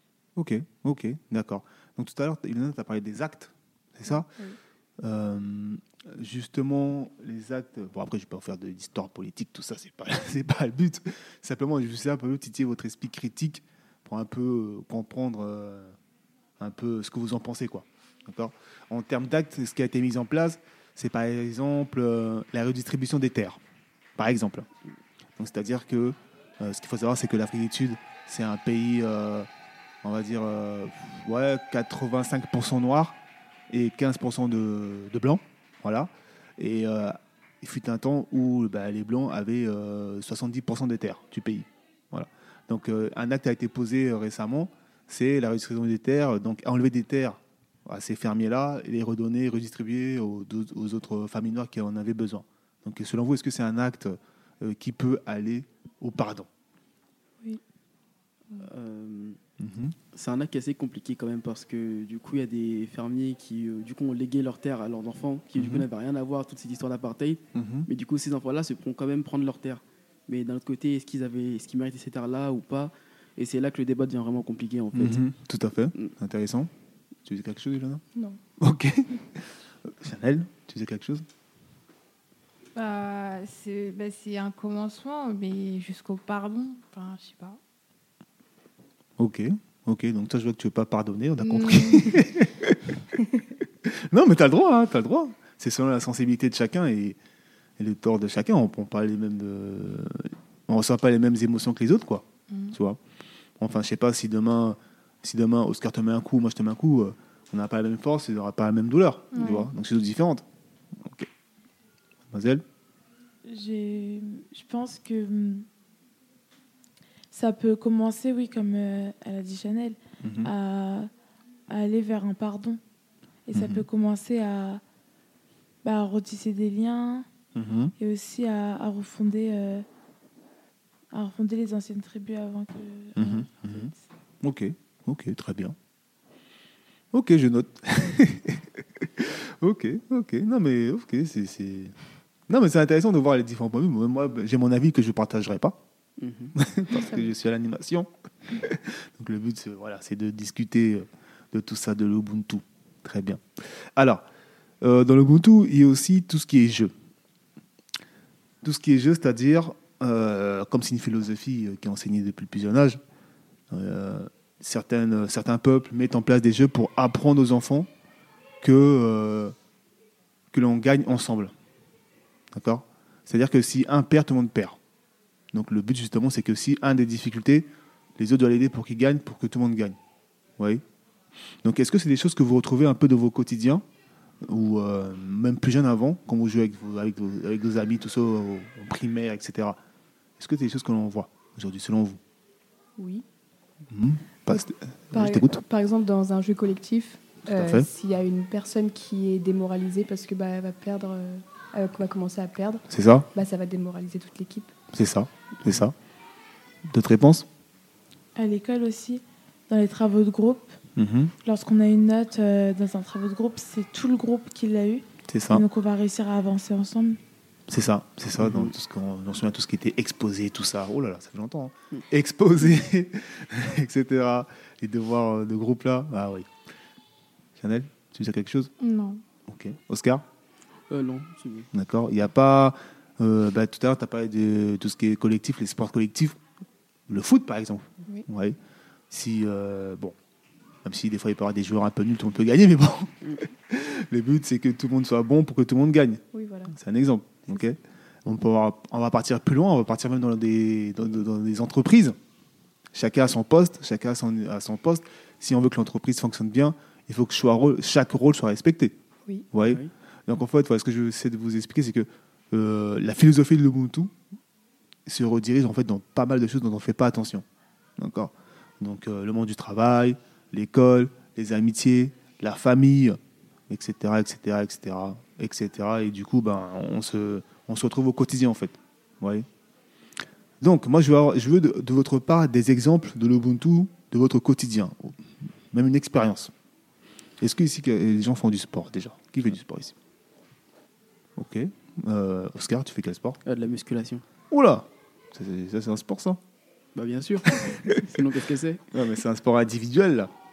Ok, ok, d'accord. Donc tout à l'heure, Ilona, tu as parlé des actes, c'est ça Oui. Euh, Justement, les actes. Bon, après, je ne vais pas faire de l'histoire politique, tout ça, c'est pas, c'est pas le but. Simplement, je sais un peu titiller votre esprit critique pour un peu euh, comprendre euh, un peu ce que vous en pensez, quoi. D'accord En termes d'actes, ce qui a été mis en place, c'est par exemple euh, la redistribution des terres, par exemple. Donc, c'est-à-dire que euh, ce qu'il faut savoir, c'est que l'Afrique du Sud, c'est un pays, euh, on va dire, euh, ouais, 85% noir et 15% de, de blancs. Voilà. Et euh, il fut un temps où bah, les blancs avaient euh, 70% des terres du pays. Voilà. Donc, euh, un acte a été posé euh, récemment, c'est la redistribution des terres, donc enlever des terres à ces fermiers-là et les redonner, redistribuer aux, deux- aux autres familles noires qui en avaient besoin. Donc, selon vous, est-ce que c'est un acte euh, qui peut aller au pardon Euh, C'est un acte assez compliqué quand même parce que du coup il y a des fermiers qui euh, du coup ont légué leurs terres à leurs enfants qui du coup Mhm. n'avaient rien à voir toutes ces histoires d'apartheid Mhm. mais du coup ces enfants là se font quand même prendre leurs terres mais d'un autre côté est-ce qu'ils avaient est-ce qu'ils méritaient ces terres là ou pas et c'est là que le débat devient vraiment compliqué en fait Mhm, Tout à fait. Intéressant. Tu disais quelque chose, Ilona Non. Ok. Chanel, tu disais quelque chose Bah, c'est bah, c'est un commencement, mais jusqu'au pardon. Enfin, je sais pas. Ok. Ok, donc toi, je vois que tu veux pas pardonner, on a compris. non, mais tu as le droit, hein, t'as le droit. C'est selon la sensibilité de chacun et, et le tort de chacun. On ne pas les mêmes. euh, on ressent pas les mêmes émotions que les autres, quoi. Mhm. Tu vois Enfin, je sais pas si demain, si demain Oscar te met un coup, moi je te mets un coup, euh, on n'a pas la même force, il n'aura pas la même douleur. Ouais. Tu vois Donc c'est deux différentes. Ok. Mademoiselle J'ai- Je pense que hum, ça peut commencer, oui, comme euh, elle a dit Chanel, Mhm. à, à aller vers un pardon. Et ça Mhm. peut commencer à, bah, à retisser des liens Mhm. et aussi à, à refonder, euh, à refonder les anciennes tribus avant que. Mhm, mhm. Ok, ok, très bien. Ok, je note. ok, ok. Non, mais ok, c'est- c'est. Non, mais c'est intéressant de voir les différents points de vue. Moi, Moi, j'ai mon avis que je ne partagerai pas. Mhm. parce que je suis à l'animation. Donc, le but, c'est voilà, c'est de discuter euh, de tout ça, de l'Ubuntu. Très bien. Alors, euh, dans l'Ubuntu, il y a aussi tout ce qui est jeu tout ce qui est jeu, c'est-à-dire, euh, comme c'est une philosophie euh, qui est enseignée depuis le plus jeune âge, euh, certaines, euh, certains peuples mettent en place des jeux pour apprendre aux enfants que, euh, que l'on gagne ensemble. D'accord C'est-à-dire que si un perd, tout le monde perd. Donc le but, justement, c'est que si un des difficultés, les autres doivent l'aider pour qu'il gagne, pour que tout le monde gagne. Vous voyez Donc est-ce que c'est des choses que vous retrouvez un peu de vos quotidiens ou euh, même plus jeune avant, quand vous jouez avec vos, avec vos, avec vos amis, tout ça, au, au primaire, etc. Est-ce que c'est des choses que l'on voit aujourd'hui, selon vous Oui. Hmm Pas- Par, e- Je t'écoute. par exemple, dans un jeu collectif, Tout à euh, fait. s'il y a une personne qui est démoralisée parce que bah, elle va perdre, euh, elle va commencer à perdre, C'est ça. Bah, ça va démoraliser toute l'équipe. C'est ça, c'est ça. D'autres réponses À l'école aussi, dans les travaux de groupe, Mhm. Lorsqu'on a une note euh, dans un travail de groupe, c'est tout le groupe qui l'a eu. C'est ça. Et donc on va réussir à avancer ensemble. C'est ça, c'est ça, dans tout ce qu'on on se souvient, tout ce qui était exposé, tout ça. Oh là là, ça fait longtemps. hein. Exposé, etc. Les devoirs de groupe là. Ah oui. Chanel, tu veux dire quelque chose Non. Ok. Oscar Euh, non, c'est bon. D'accord. Il n'y a pas. euh, bah, tout à l'heure, tu as parlé de tout ce qui est collectif, les sports collectifs. Le foot, par exemple. Oui. Ouais. Si. euh, bon. Même si des fois, il peut y avoir des joueurs un peu nuls, tout le monde peut gagner, mais bon. le but, c'est que tout le monde soit bon pour que tout le monde gagne. Oui, voilà. C'est un exemple. ok on, peut avoir- on va partir plus loin, on va partir même dans des, dans- dans- dans des entreprises. Chacun a son poste, chacun a son, a son poste. Si on veut que l'entreprise fonctionne bien, il faut que chaque rôle, chaque rôle soit respecté. Oui. Vous voyez Donc en fait, voilà, ce que je vais essayer de vous expliquer, c'est que euh, la philosophie de l'Ubuntu se redirige en fait dans pas mal de choses dont on ne fait pas attention. D'accord Donc euh, le monde du travail, l'école, les amitiés, la famille, etc., etc., etc., etc. Et du coup, ben, on se, on se retrouve au quotidien en fait. Vous voyez donc, moi, je veux, avoir- je veux de, de votre part des exemples de l'Ubuntu, de votre quotidien, même une expérience. Est-ce que ici que- les gens font du sport déjà Qui fait du sport ici Ok. Euh, Oscar, tu fais quel sport Ah, de la musculation. Oula Ça, c'est- ça, c'est un sport, ça Bah, bien sûr. Sinon, qu'est-ce que c'est Non, mais c'est un sport individuel, là.